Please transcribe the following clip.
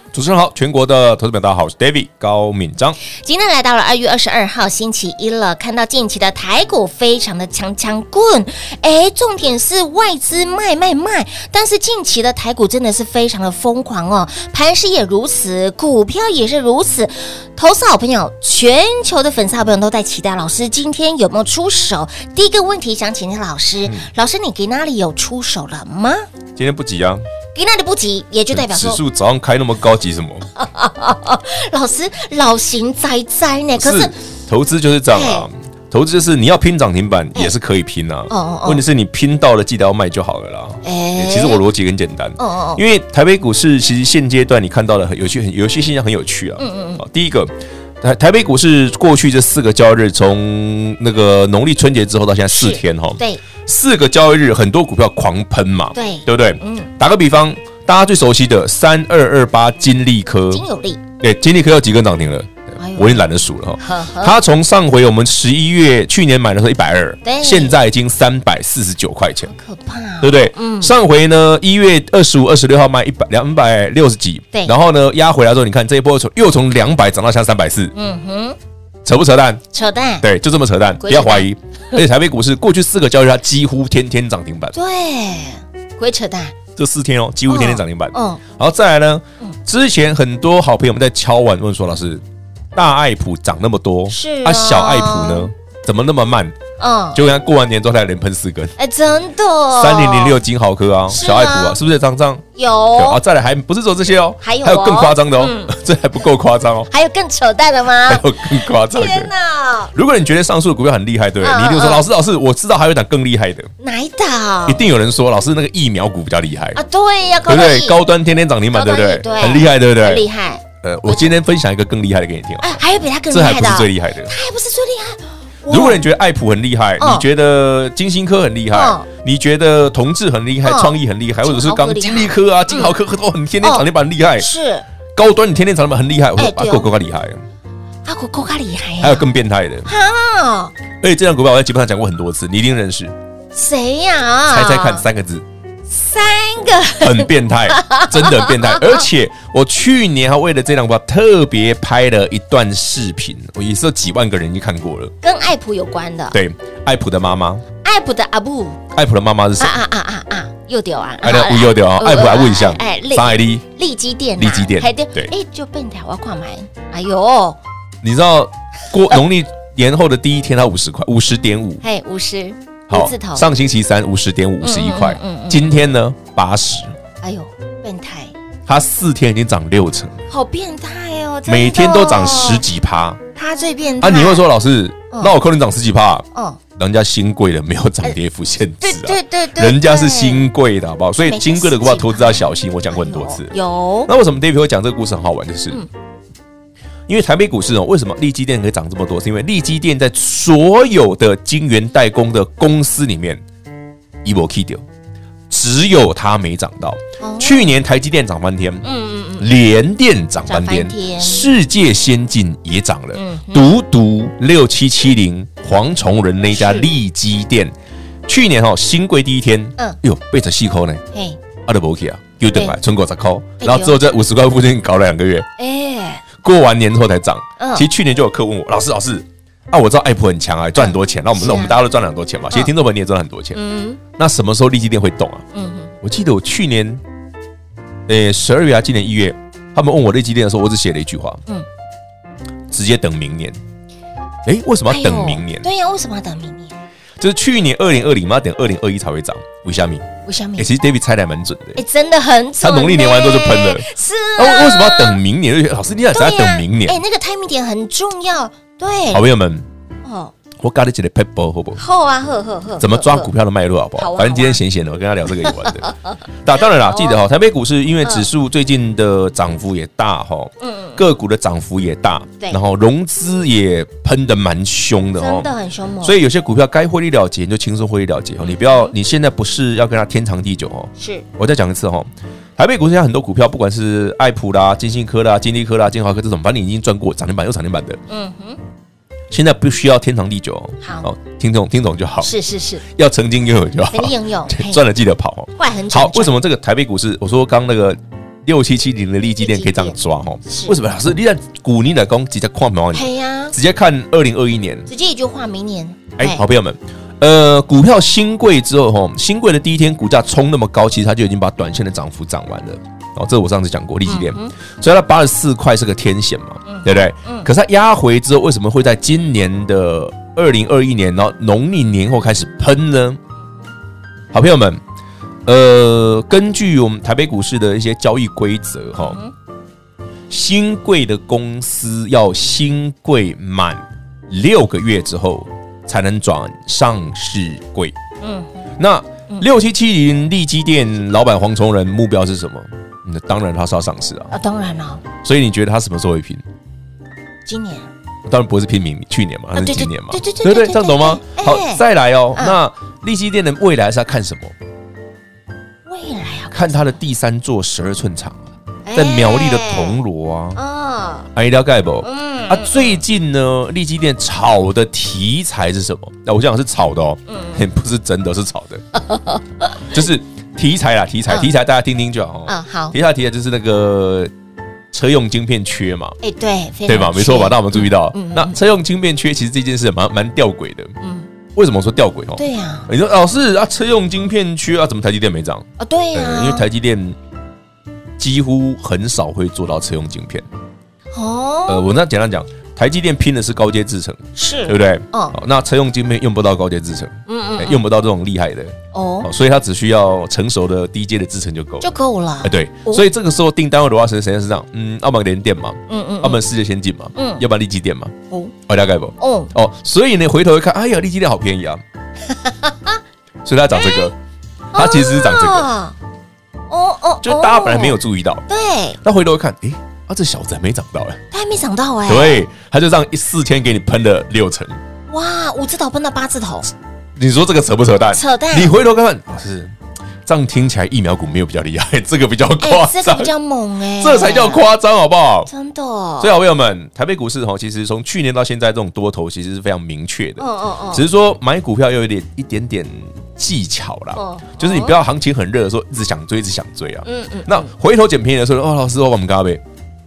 主持人好，全国的投资们大家好，我是 David 高敏章。今天来到了二月二十二号星期一了，看到近期的台股非常的强强棍，哎，重点是外资卖卖卖，但是近期的台股真的是非常的疯狂哦，盘势也如此，股票也是如此。投资好朋友，全球的粉丝好朋友都在期待老师今天有没有出手。第一个问题想请教老师，嗯老师你给哪里有出手了吗？今天不急啊，给哪里不急，也就代表指说哦数早上开那么高，急什么？老师老行哉哉呢。可是投资就是这样啊，投资就是你要拼涨停板也是可以拼啊哦哦哦，问题是你拼到了记得要卖就好了啦。哎其实我逻辑很简单，哦哦哦因为台北股市其实现阶段你看到的很有些很有些现象很有趣啊。嗯嗯第一个。台台北股市过去这四个交易日，从那个农历春节之后到现在四是天哈，对四个交易日，很多股票狂喷嘛，对对不对？嗯打个比方，大家最熟悉的三二二八金利科，金有力，对，金利科有几根涨停了哎呦？我已经懒得数了呵哈呵，它从上回我们十一月去年买的时候一百二对，现在已经三百四十九块钱，可怕哦、对不对？嗯上回呢一月二十五、二十六号卖一百两百六十几，对然后呢压回来之后，你看这一波又从又从两百涨到现在三百四，嗯哼，扯不扯淡？扯淡。对，就这么扯淡，鬼不扯要淡怀疑。而且台北股市过去四个交易日，它几乎天天涨停板。对，鬼扯淡。这四天哦，几乎天天涨停板。嗯嗯然后再来呢，之前很多好朋友们在敲碗问说，老师，大爱普涨那么多，是啊小爱普呢？怎么那么慢？嗯，就看过完年之后才连喷四根，哎，真的，三零零六金豪科啊，是啊小爱普啊，是不是涨涨？对啊，有，再来还不是走这些哦，还有哦更夸张的哦嗯， 这还不够夸张哦，还有更扯淡的吗还？有更夸张天的。哪，如果你觉得上述的股票很厉害，对不对？嗯你就说嗯老师，老师，我知道还有一档更厉害的，哪一档一定有人说老师那个疫苗股比较厉害，啊？对呀，对不对？高端高端天天涨停板，对高不端对也？对很厉害，对不疫很厉对？害，呃，我今天分享一个更厉害的给你听哦，哎，还有比他更厉这害还不的是啊，最厉害的。他还不是最厉害。哇如果你觉得爱普很厉害，嗯你觉得金星科很厉害嗯，你觉得同志很厉害嗯，创意很厉害，或者是金豪科刚厉害嗯金利科啊、金豪科都很天天涨停板很厉害，是高端你天天涨停板很厉害，我说哎啊对哦够够够厉害，阿古够咖厉害呀，还有更变态的。啊，而且这张股票我在节目上讲过很多次，你一定认识，嗯谁呀？猜猜看，三个字，三个很 变态，真的很变态。而且我去年还为了这张股票特别拍了一段视频，我也是有几万个人已经看过了。跟爱普有关的，对，爱普的妈妈，爱普的阿布爱普的妈妈是谁啊？啊啊啊啊，又丢啊，哎，那无忧的哦，爱普还问一下哎，，张利爱丽，利基店啊，利基店还对对，哎，就变台湾跨买，哎呦，你知道 过农历年后的第一天，它五十块，五十点五，嘿，五十五字头，上星期三五十点五，十一块嗯嗯嗯，今天呢八十，哎呦，变态，它四天已经涨六成，好变态哦，真的每天都涨十，几趴他最变态啊！你会说老师，嗯那我扣你涨十几趴，哦，人家新贵的没有涨跌幅限制对啊，对对对，人家是对新贵的好不好？所每以天新贵的股票十几趴投资要小心，我讲过很多次哎。呦有 那为什么 David 会讲这个故事很好玩？就是、嗯因为台北股市哦，为什么利基店可以涨这么多？是因为利基店在所有的晶圆代工的公司里面 e v o k 掉，只有它没涨到。哦去年台积电涨翻天，嗯嗯嗯，联电涨翻天涨翻，天世界先进也涨了，嗯独独六七七零黄崇仁那家是利基店，去年哦新贵第一天，嗯哎呦被着细抠呢，嘿，阿德伯克啊，又等来对存股十块，哎然后之后在五十块附近搞了两个月，哎，过完年之后才涨嗯。其实去年就有客问我，老师老师，啊我知道爱普很强啊，赚很多钱，那我们是啊那我们大家都赚了很多钱嘛，其实听众朋友你也赚了很多钱，嗯那什么时候利基店会动啊？嗯我记得我去年，呃十二月啊，今年一月，他们问我利基店的时候，我只写了一句话，嗯直接等明年。诶，为什么哎呦要等明年？对呀，为什么要等明年？就是去年二零二零嘛，要等二零二一才会涨。为什么？为什么哎，？其实 David 猜的还蛮准的。哎，真的很准他农历年完之后就喷了呢是 那啊，哦为什么要等明年？就觉得老师，你也是要对呀等明年哎，。那个 timing 点很重要，对好，朋友们，哦，我搞了几个 paper 好不好？后啊，呵呵呵，怎么抓呵股？票的脉络好不好好？啊反正今天闲闲的，我跟他聊这个有关的。 那当然啦，记得哈，台北股市因为指数最近的涨幅也大哈，嗯嗯，个股的涨幅也大，对然后融资也喷的蛮凶的真哦的。很凶猛，所以以有些股票该获利了结，你就轻松获利了结哦。你不嗯要，你现在不是要跟它天长地久哦。是我再讲一次哦，台北股市现在很多股票，不管是爱普啦、金信科啦、金利科啦、金豪科这种，反正你已经赚过涨停板又涨停板的，嗯哼，现在不需要天长地久哦。好哦，听懂听懂就好，是是是，要曾经拥有就好肯，定 应用，嘿赚了记得跑哦。坏很准好，为什么这个台北股市，我说刚那个六七七零的利基店可以这样抓哦是？为什么老师你在股你来攻直接看毛你？嘿呀，直接看二零二一年，直接一句话，明年哎、嘿好朋友们，呃，股票新贵之后吼，新贵的第一天股价冲那么高，其实它就已经把短线的涨幅涨完了。哦，这我上次讲过，利基店，嗯所以它八十四块是个天险嘛，对不对？可是它压回之后，为什么会在今年的二零二一年，然后农历年后开始喷呢？好朋友们，呃，根据我们台北股市的一些交易规则，哈、嗯新贵的公司要新贵满六个月之后才能转上市柜。嗯嗯，那六七七零利基店老板黄崇仁目标是什么？那当然他是要上市啊。啊，当然了，所以你觉得他什么时候会拼？今年当然不会是拼明去年嘛，啊他是对对今年嘛，对对对对对对，对这样懂吗对？对好哎，再来哦。嗯那利基店的未来是要看什么？未来啊，看他的第三座十二寸厂啊，哎在苗栗的铜锣啊，啊，阿廖盖博嗯啊，最近呢，利基店炒的题材是什么？那我讲是炒的哦，嗯不是真的，是炒的， 就是题材啦，题材，嗯题材大家听听就好哦。啊好，题材题材就是那个车用晶片缺嘛，哎对，非常对吧？没错吧？缺那我们注意到嗯嗯，那车用晶片缺，其实这件事蛮蛮吊诡的。嗯为什么说吊诡哦？对呀，你说老师啊，车用晶片缺啊，怎么台积电没涨？啊对呀，嗯，因为台积电几乎很少会做到车用晶片。哦呃，我那简单讲，呃台积电拼的是高阶制程，对不是对？嗯好，那车用晶片用不到高阶制程，嗯嗯，用不到这种厉害的，哦哦，，所以它只需要成熟的低阶的制程就够了就。够了哎，。对，哦所以这个时候订单会的话，谁谁在身上？嗯，要不然联电嘛，嗯嗯要不然世界先进嘛，嗯要不然力基电嘛，哦哦，大概不？哦，哦，所以呢，回头一看，哎呀，力基电好便 宜啊，所以它涨这个，哎它其实是涨这个，啊哦哦，就是大家本来没有哦，注意到，对，那回头一看，诶，啊，这小子还没涨到哎，他还没想到哎，，对，他就让一四千给你喷了六成，哇，五字头碰到八字头，你说这个扯不扯淡？扯淡你回头看看，老师，这样听起来疫苗股没有比较厉害， 这个比较夸哎，这个张比，较猛哎，这才叫夸张，好不好？真的哦，所以，好朋友们，台北股市哈，其实从去年到现在，这种多头其实是非常明确的嗯，嗯只是说买股票又有一点一点点技巧啦哦，就是你不要行情很热的时候一直想追，一直想追啊。嗯嗯嗯，那回头捡便宜的时候，哦，老师，我把我们嘎呗。